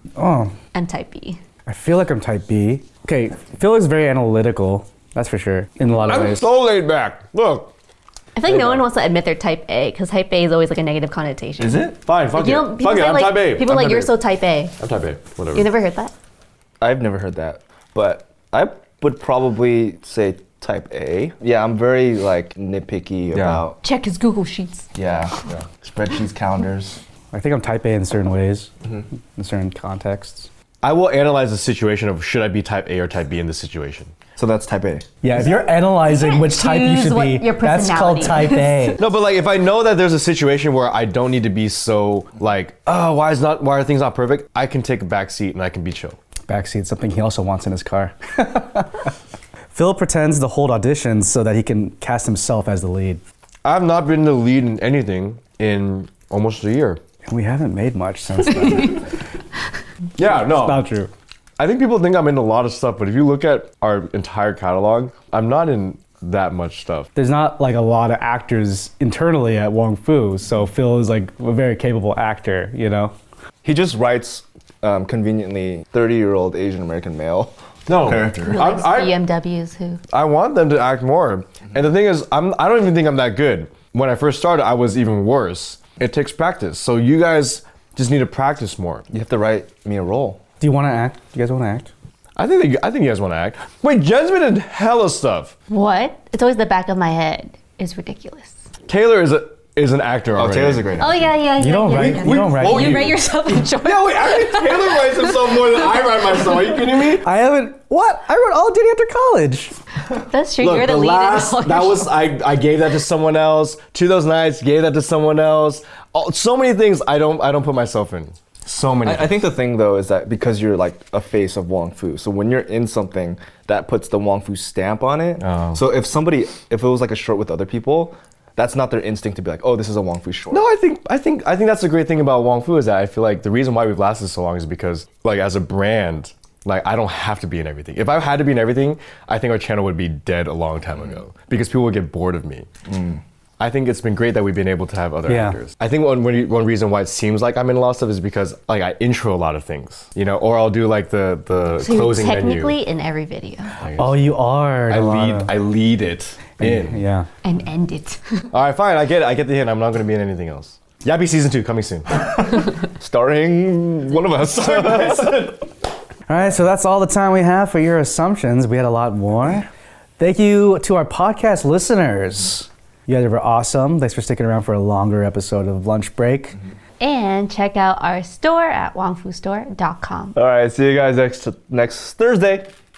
Oh. I'm type E. B. I feel like I'm type B. Okay, Phil is very analytical. That's for sure. In a lot of I'm ways. so laid back. Look. I feel like no one wants to admit they're type A because type A is always like a negative connotation. Is it? Fine, fuck You it. know, people Fuck it, say I'm like, type A. people I'm like type you're A. so type A. I'm type A, whatever. You never heard that? I've never heard that, but I would probably say type A. Yeah, I'm very like nitpicky about Check his Google Sheets. yeah, spreadsheets, calendars. I think I'm type A in certain ways, in certain contexts. I will analyze the situation of should I be type A or type B in this situation. So that's type A. Yeah, if you're You analyzing can't which type you choose should what be, your that's called type personality A. No, but like if I know that there's a situation where I don't need to be so like, oh, why is not why are things not perfect? I can take a back seat and I can be chill. Backseat, something he also wants in his car. Phil pretends to hold auditions so that he can cast himself as the lead. I've not been the lead in anything in almost a year. And we haven't made much since then. Yeah, no. Not true. I think people think I'm in a lot of stuff, but if you look at our entire catalog, I'm not in that much stuff. There's not like a lot of actors internally at Wong Fu, so Phil is like a very capable actor, you know? He just writes um, conveniently 30 year old Asian American male. No, Character. I, I, BMWs who? I want them to act more. And the thing is, I'm I don't even think I'm that good. When I first started, I was even worse. It takes practice. So you guys just need to practice more. You have to write me a role. Do you want to act? Do you guys want to act? I think that you- I think you guys want to act. Wait, Jen's been in hella stuff. What? It's always the back of my head. It's ridiculous. Taylor is a is an actor Oh, already. Taylor's a great Oh yeah, yeah. You don't write. You don't write. You rate yourself a joy. Yeah, wait, I think Taylor writes himself more than I write myself. Are you kidding me? I haven't. What? I wrote all duty after college. That's true. You're the, lead last in all that your was I, I gave that to someone else. To those nights, gave that to someone else. Oh, so many things I don't I don't put myself in. So many. I, I think the thing though is that because you're like a face of Wong Fu, so when you're in something, that puts the Wong Fu stamp on it. Oh. So if somebody, if it was like a short with other people, that's not their instinct to be like, oh, this is a Wong Fu short. No, I think I think I think that's the great thing about Wong Fu is that I feel like the reason why we've lasted so long is because like as a brand, like I don't have to be in everything. If I had to be in everything, I think our channel would be dead a long time ago because people would get bored of me. Mm. I think it's been great that we've been able to have other Yeah. actors. I think one, one one reason why it seems like I'm in a lot of stuff is because like I intro a lot of things, you know, or I'll do like the the so you're closing technically menu. in every video Oh, you are. I lead Delano. I lead it in. Yeah. and end it. All right, fine. I get it. I get the hint. I'm not going to be in anything else. Yappy season two coming soon. Starring one of us. All right, so that's all the time we have for your assumptions. We had a lot more. Thank you to our podcast listeners. You guys were awesome. Thanks for sticking around for a longer episode of Lunch Break. and check out our store at wongfustore.com. All right, see you guys next next Thursday.